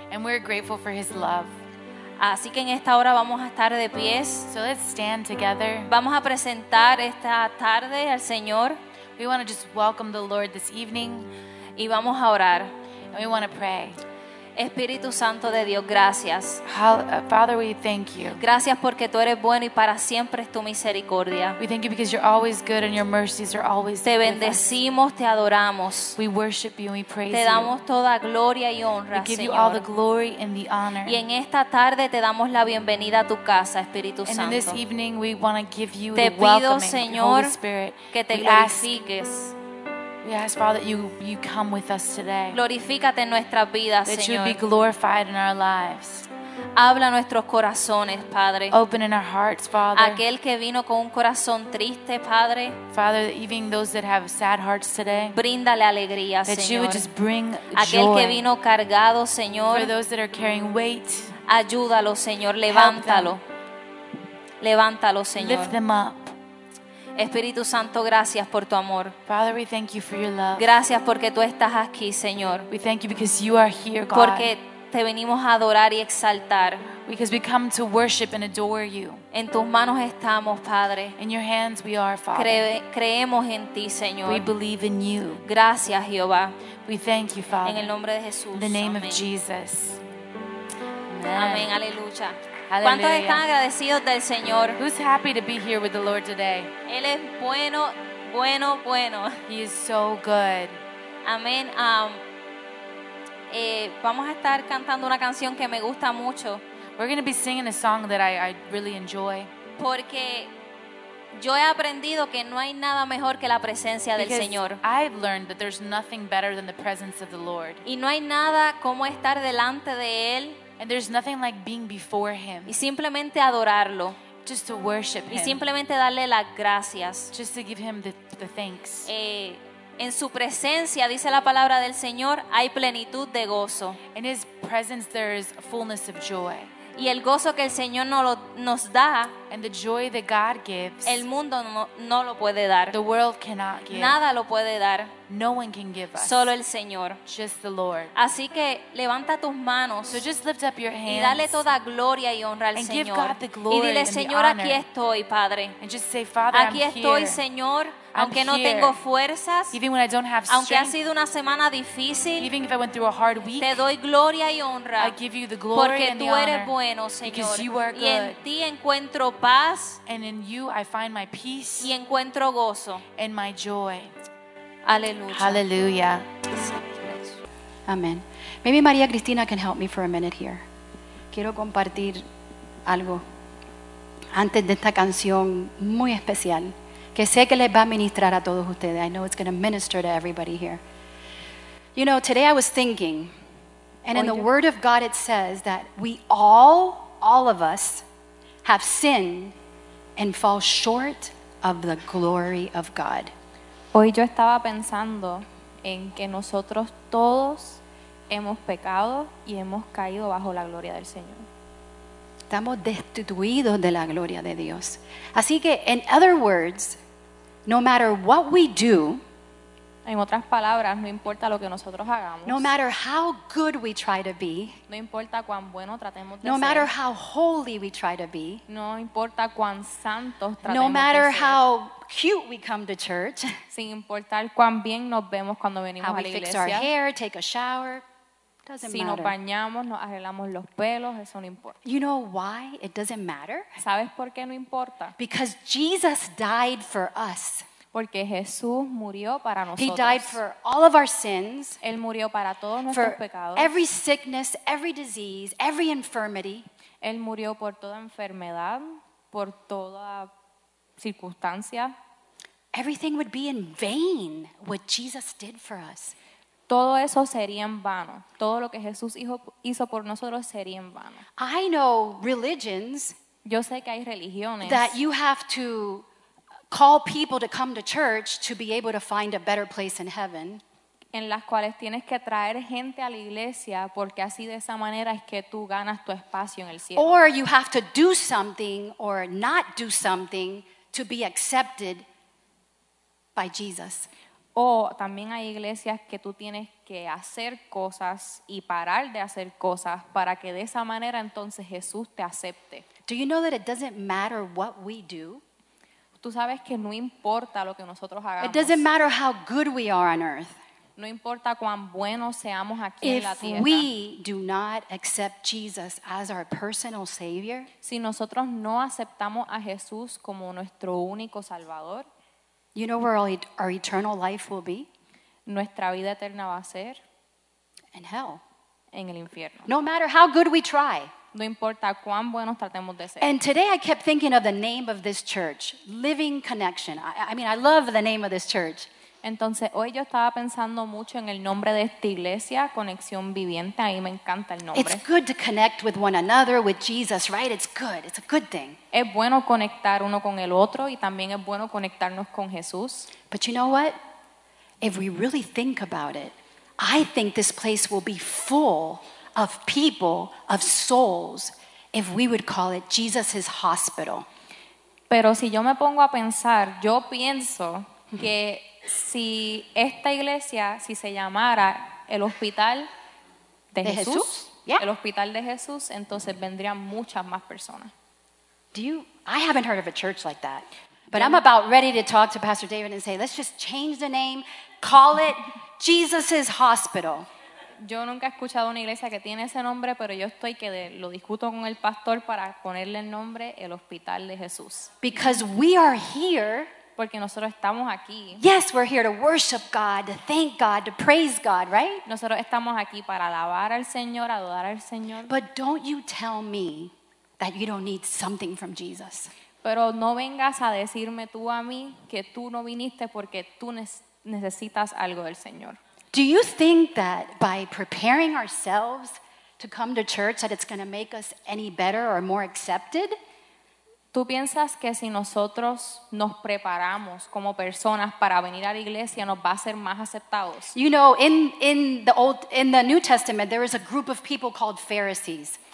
and we're grateful for His love. Así que en esta hora vamos a estar de pies. So let's stand together. Vamos a presentar esta tarde al Señor We want to just welcome the Lord this evening, y vamos a orar. and we want to pray. Espíritu Santo de Dios, gracias. How, uh, Father, we thank you. Gracias porque tú eres bueno y para siempre es tu misericordia. We thank you because you're always good, and your mercies are always Te with us. bendecimos, te adoramos. We worship you and we praise Te you. damos toda gloria y We honra, give you all the Señor. glory and the honor. Y en esta tarde te damos la bienvenida a tu casa, Espíritu And in this Santo. evening, we want to give you Te the welcoming pido, of the Señor, Holy Spirit. que te we, ask, glorifiques. we ask, Father, that you, you come with us today. Glorifícate en nuestras vidas, that you would Señor. be glorified in our lives. Habla a nuestros corazones, Padre. Open in our hearts, Oh, Father. Aquel que vino con un corazón triste, Padre, Father, even those that have sad hearts today, bríndale alegría, that you Señor. would just bring Aquel joy. que vino cargado, For Señor, those that are carrying weight, ayúdalo, Señor. Levántalo. Levántalo, Señor. lift them up. Espíritu Santo, gracias por tu amor. Father, we thank you for your love. Gracias porque tú estás aquí, Señor. We thank you because you are here, God. Porque te venimos a adorar y exaltar. because we come to worship and adore you. En tus manos estamos, Padre. In your hands we are, Father. Cre- creemos en ti, we Señor. believe in you. Gracias, Jehová. We thank you, Father. En el nombre de Jesús. in the name of Amén. Jesus. Amén, aleluya. Aleluya. ¿Cuántos están agradecidos del Señor? Who's happy to be here with the Lord today? Él es bueno, bueno, bueno. He is so good. Amén. Am, eh, vamos a estar cantando una canción que me gusta mucho We're going to be singing a song that I, I really enjoy. porque yo he aprendido que no hay nada mejor que la presencia del Because Señor. I've learned that there's nothing better than the presence of the Lord. Y no hay nada como estar delante de Él And there's nothing like being before Him, y simplemente adorarlo just to worship y Him, simplemente darle las gracias. just to give Him the, the thanks. Eh, en su presencia, dice la palabra del Señor, hay plenitud de gozo. In His presence, there is fullness of joy. Y el gozo que el Señor no lo- nos da, And the joy that God gives, el mundo no, no lo puede dar. the world cannot give. Nada lo puede dar, No one can give us, solo el Señor. just the Lord. Así que levanta tus manos So just lift up your y dale hands toda gloria y honra al And give Señor. God the glory Y dile, and the Señor, aquí honor. estoy, Padre. and just say, Father, Aquí I'm estoy, here. Señor, aunque no here. tengo fuerzas, Even when I don't have aunque ha strength, sido una semana difícil, even if I went through a hard week, te doy gloria y I honra. give you the glory Porque and the tú eres honor. bueno, Señor. because you are Y en good. ti encuentro paz And in you I find my peace y encuentro gozo. and my joy. Aleluya. Hallelujah. Amén. Maybe María Cristina can help me for a minute here. Quiero compartir algo antes de esta canción muy especial que sé que les va a ministrar a todos ustedes. I know it's going to minister to everybody here. You know, today I was thinking, and in the Word of God it says that we all, all of us, have sinned and fall short of the glory of God. Hoy yo estaba pensando en que nosotros todos hemos pecado y hemos caído bajo la gloria del Señor. Estamos destituidos de la gloria de Dios. Así que, in other words, no matter what we do, En otras palabras, no importa lo que nosotros hagamos, no matter how good we try to be, no importa cuán bueno tratemos de no ser, matter how holy we try to be, no importa cuán santos tratemos no matter de ser, how cute we come to church, sin importar cuán bien nos vemos cuando venimos how a la we fix our iglesia, hair, take a shower, doesn't si nos matter. bañamos, nos arreglamos los pelos, eso no importa. You know why it doesn't matter? ¿Sabes por qué no importa? Because Jesus died for us. Porque Jesús murió para He nosotros. died for all of our sins. Él murió para todos nuestros for pecados. every sickness, every disease, every infirmity. Él murió por toda enfermedad, por toda circunstancia. Everything would be in vain what Jesus did for us. Todo eso sería en vano. Todo lo que Jesús hizo, hizo por nosotros sería en vano. I know religions Yo sé que hay religiones that you have to call people to come to church to be able to find a better place in heaven. en las cuales tienes que traer gente a la iglesia porque así de esa manera es que tú Oh. ganas tu espacio en el cielo. Or you have to do something or not do something to be accepted by Jesus. O también hay iglesias que tú tienes que hacer cosas y parar de hacer cosas para que de esa manera entonces Jesús te acepte. Do you know that it doesn't matter what we do? Tú sabes que no importa lo que nosotros It doesn't hagamos, matter how good we are on earth. no importa cuán buenos seamos aquí en la If tierra. we do not accept Jesus as our personal Savior, Si nosotros no aceptamos a Jesús como nuestro único Salvador, you know where all et- our eternal life will be? nuestra vida eterna va a ser In hell. en el infierno. No matter how good we try. No importa cuán buenos tratemos de ser. And today I kept thinking of the name of this church, Living Connection. I, I mean, I love the name of this church. Entonces, hoy yo estaba pensando mucho en el nombre de esta iglesia, Conexión Viviente, a mí me encanta el nombre. It's good to connect with one another, with Jesus, right? It's good. It's a good thing. Es bueno conectar uno con el otro y también es bueno conectarnos con Jesús. But you know what? If we really think about it, I think this place will be full of people, of souls, if we would call it Jesus' hospital. Pero si yo me pongo a pensar, yo pienso que si esta iglesia, si se llamara el hospital de, ¿De Jesús, Jesús? Yeah. el hospital de Jesús, entonces vendrían muchas más personas. Do you? I haven't heard of a church like that. But I'm about ready to talk to Pastor David and say, let's just change the name, call it Jesus' Hospital. Yo nunca he escuchado una iglesia que tiene ese nombre, pero yo estoy que de- lo discuto con el pastor para ponerle el nombre el hospital de Jesús. Because we are here. Porque nosotros estamos aquí. Yes, we're here to worship God, to thank God, to praise God, right? Nosotros estamos aquí para alabar al Señor, adorar al Señor. But don't you tell me that you don't need something from Jesus. Pero no vengas a decirme tú a mí que tú no viniste porque tú nes- necesitas algo del Señor. Do you think that by preparing ourselves to come to church that it's going to make us any better or more accepted? ¿Tú piensas que si nosotros nos preparamos como personas para venir a la iglesia nos va a ser más aceptados? You know, in, in, the old, in the New Testament, there was a group of people called Pharisees.